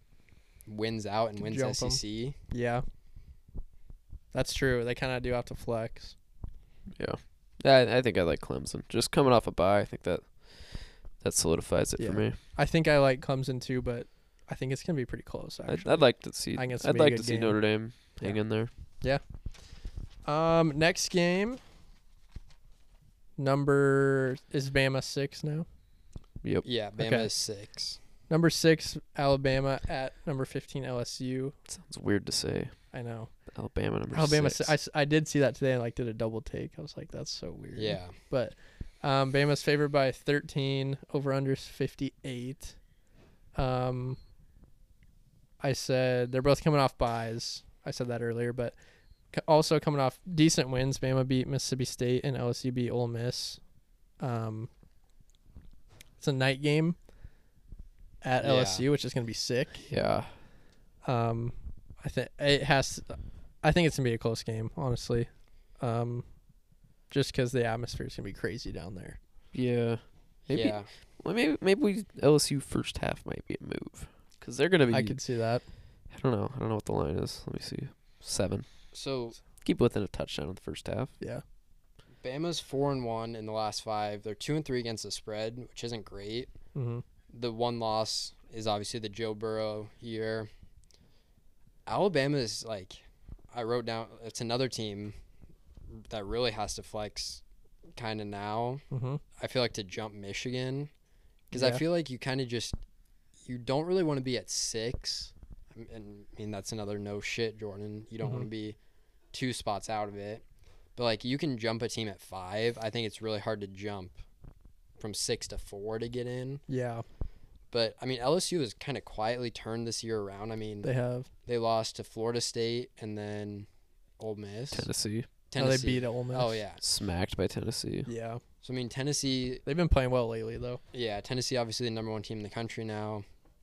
wins out and wins E Jump 'em. SEC. Yeah. That's true. They kind of do have to flex. I, I think I like Clemson. Just coming off a bye, I think that that solidifies it Yeah. for me. I think I like Clemson too, but I think it's gonna be pretty close. I'd, Actually, I'd like to see. I think it's gonna I'd be a like to good see game. Notre Dame hang Yeah. in there. Um, next game. Number is Bama six now. Yep. Yeah, Bama Okay. is six. Number six, Alabama at number fifteen, LSU. Sounds weird to say. I know Alabama number Alabama. si- six. I, s- I did see that today and like did a double take. I was like, that's so weird. Yeah. but um, Bama's favored by thirteen. Over unders fifty eight. Um, I said they're both coming off buys. I said that earlier, but c- also coming off decent wins. Bama beat Mississippi State and LSU beat Ole Miss. Um, it's a night game at Yeah. LSU, which is going to be sick. yeah. Um, I think it has. I think it's gonna be a close game, honestly. Um, just because the atmosphere's gonna be crazy down there. Yeah. Maybe, Yeah. Well, maybe maybe we, LSU first half might be a move because they're gonna be. I could see that. I don't know. I don't know what the line is. Let me see. Seven. So Keep within a touchdown in the first half. Yeah. Bama's four and one in the last five. They're two and three against the spread, which isn't great. Mm-hmm. The one loss is obviously the Joe Burrow year. Alabama is like, I wrote down. It's another team that really has to flex, kind of now. Mm-hmm. I feel like to jump Michigan because I Yeah. feel like you kind of just you don't really want to be at six. I m- And I mean that's another no shit, Jordan. You don't want to be two spots out of it, but like you can jump a team at five. I think it's really hard to jump from six to four to get in. Yeah, But I mean LSU has kind of quietly turned this year around. I mean they have. Oh, they lost to Florida State and then Old Miss. Tennessee Oh, they Tennessee. beat Ole Miss. Oh yeah. smacked by Tennessee. Yeah, So I mean Tennessee they've been playing well lately though. Yeah, Tennessee obviously the number one team in the country now.